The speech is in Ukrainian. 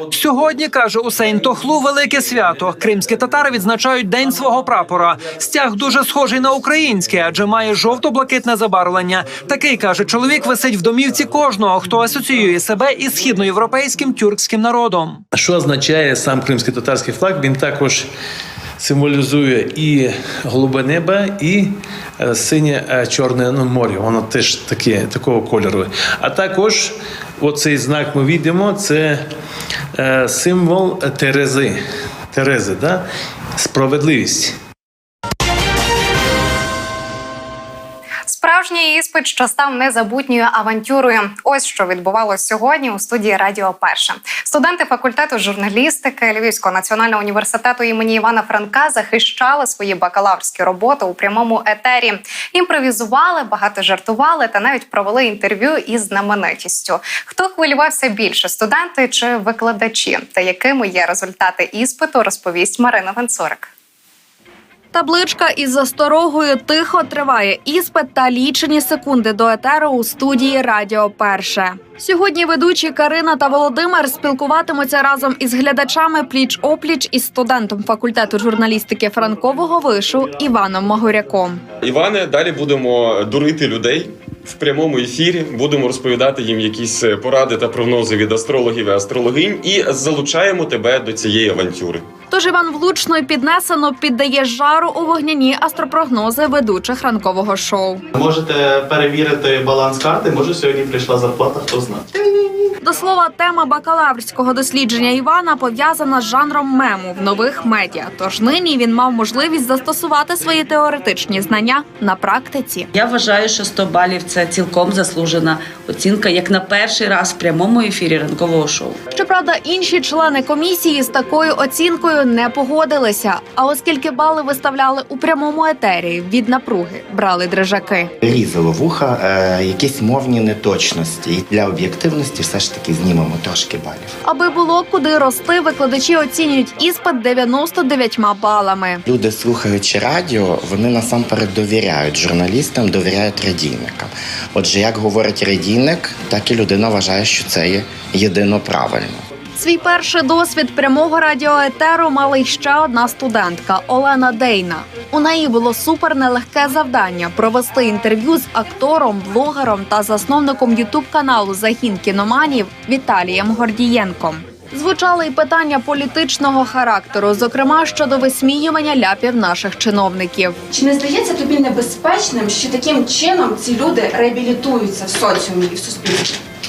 Сьогодні каже Усейн Тохлу велике свято. Кримські татари відзначають день свого прапора. Стяг дуже схожий на український, адже має жовто-блакитне забарвлення. Такий каже чоловік висить в домівці кожного, хто асоціює себе із східноєвропейським тюркським народом. Що означає сам кримський татарський флаг? Він також символізує і голубе небо, і е, синє е, чорне ну, море. Воно теж таке, такого кольору. А також оцей знак ми бачимо, це е, символ Терези. Терези, да? справедливість. Справжній іспит, що став незабутньою авантюрою. Ось що відбувалось сьогодні у студії Радіо Перше. Студенти факультету журналістики Львівського національного університету імені Івана Франка захищали свої бакалаврські роботи у прямому етері. Імпровізували, багато жартували та навіть провели інтерв'ю із знаменитістю. Хто хвилювався більше студенти чи викладачі? Та якими є результати іспиту, розповість Марина Венцорик. Табличка із засторогою тихо триває іспит та лічені секунди до етеру у студії Радіо Перше. Сьогодні ведучі Карина та Володимир спілкуватимуться разом із глядачами пліч опліч із студентом факультету журналістики Франкового вишу Іваном Магоряком. Іване, далі будемо дурити людей в прямому ефірі. Будемо розповідати їм якісь поради та прогнози від астрологів і астрологинь, і залучаємо тебе до цієї авантюри. Тож Іван влучно і піднесено піддає жару у вогняні астропрогнози ведучих ранкового шоу. Можете перевірити баланс карти. Може, сьогодні прийшла зарплата, хто знає. До слова, тема бакалаврського дослідження Івана пов'язана з жанром мему в нових медіа. Тож нині він мав можливість застосувати свої теоретичні знання на практиці. Я вважаю, що 100 балів це цілком заслужена оцінка, як на перший раз в прямому ефірі ранкового шоу. Щоправда, інші члени комісії з такою оцінкою не погодилися. А оскільки бали виставляли у прямому етері від напруги, брали дрижаки. Різало вуха, е, якісь мовні неточності. І для об'єктивності все ж таки знімемо трошки балів. Аби було куди рости, викладачі оцінюють іспит 99 балами. Люди, слухаючи радіо, вони насамперед довіряють журналістам, довіряють радійникам. Отже, як говорить радійник, так і людина вважає, що це є єдино правильно. Свій перший досвід прямого радіоетеру мала й ще одна студентка Олена Дейна. У неї було супер нелегке завдання провести інтерв'ю з актором, блогером та засновником ютуб каналу Загін кіноманів Віталієм Гордієнком. Звучали й питання політичного характеру, зокрема щодо висміювання ляпів наших чиновників. Чи не здається тобі небезпечним, що таким чином ці люди реабілітуються в соціумі і в суспільстві?